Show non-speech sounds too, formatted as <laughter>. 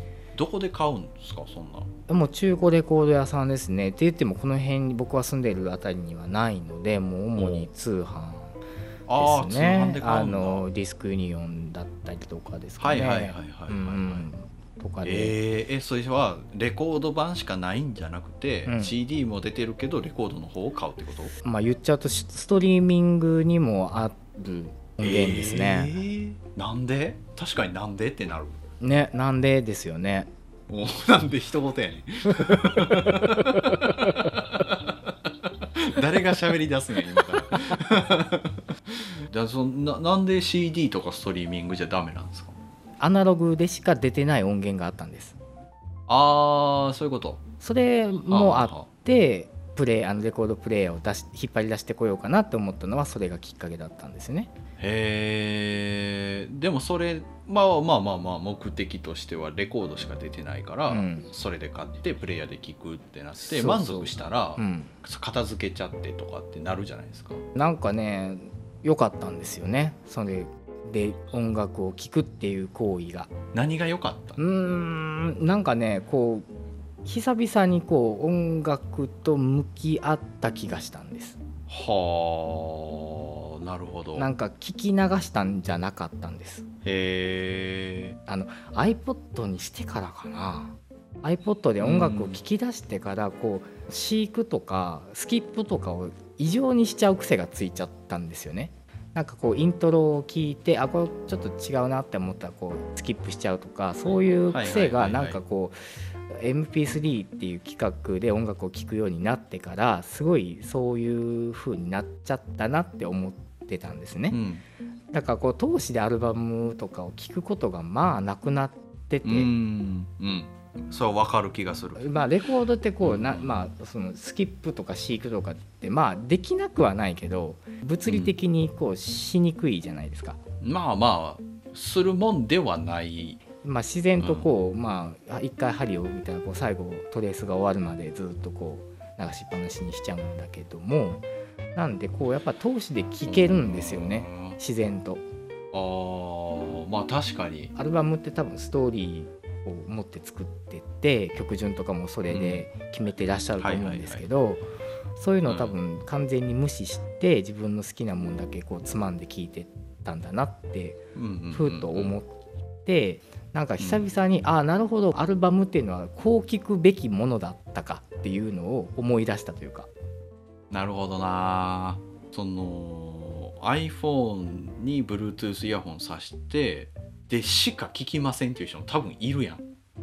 どこで買うんですかそんなもう中古レコード屋さんですねって言ってもこの辺に僕は住んでいるあたりにはないのでもう主に通販ああ、です通販ねで買あうんだのディスクユニオンだったりとかですかはいねはいはいはいはいはい、うんうんとかで、えー、えそれはレコード版しかないんじゃなくて、うん CD も出てるけどレコードの方を買うってことまあ言っちゃうとしストリーミングにもある音源ですえね、ーなんで確かになんでってなるねなんでですよねもうなんで一言やねん誰が喋り出すねん今から <laughs> だからそんななんで CD とかストリーミングじゃダメなんですかアナログでしか出てない音源があったんですああそういうことそれもあってプレイあのレコードプレイヤーを出し引っ張り出してこようかなって思ったのはそれがきっかけだったんですよねへえでもそれまあまあまあまあ目的としてはレコードしか出てないから、うんそれで買ってプレイヤーで聴くってなっそうてそう満足したら、うん、片付けちゃってとかってなるじゃないですかなんかね良かったんですよねそれで音楽を聴くっていう行為が何が良かったうーんなんかねこう久々にこう音楽と向き合った気がしたんですはあなるほどなへんか聞き流したんじゃなかったんですえ iPod にしてからかな iPod で音楽を聴き出してからこう飼育とかスキップとかを異常にしちゃう癖がついちゃったんですよねなんかこうイントロを聞いてあこれちょっと違うなって思ったらこうスキップしちゃうとかそういう癖がはいはいはいはいなんかこう MP3 っていう企画で音楽を聴くようになってからすごいそういう風になっちゃったなって思ってたんですねう。んだからこう投資でアルバムとかを聞くことがまあなくなってて、うんうんそれは分かる気がするまあ、レコードってこうな、まあ、そのスキップとか飼育とかってまあできなくはないけど物理的にこうしにくいじゃないですか。まあまあするもんではないまあ、自然とこう、まああ一回針をみたいなこう最後トレースが終わるまでずっとこう流しっぱなしにしちゃうんだけどもなんでこうやっぱ通しで聴けるんですよねね自然と。あーまあ確かにアルバムって多分ストーリーを持って作ってって曲順とかもそれで決めてらっしゃると思うんですけどそういうのを多分完全に無視して自分の好きなもんだけこうつまんで聴いてたんだなってふふうと思ってなんか久々にああなるほどアルバムっていうのはこう聴くべきものだったかっていうのを思い出したというかなるほどなその iPhone に Bluetooth イヤホンさしてでしか聞きませんっていう人も多分いるやん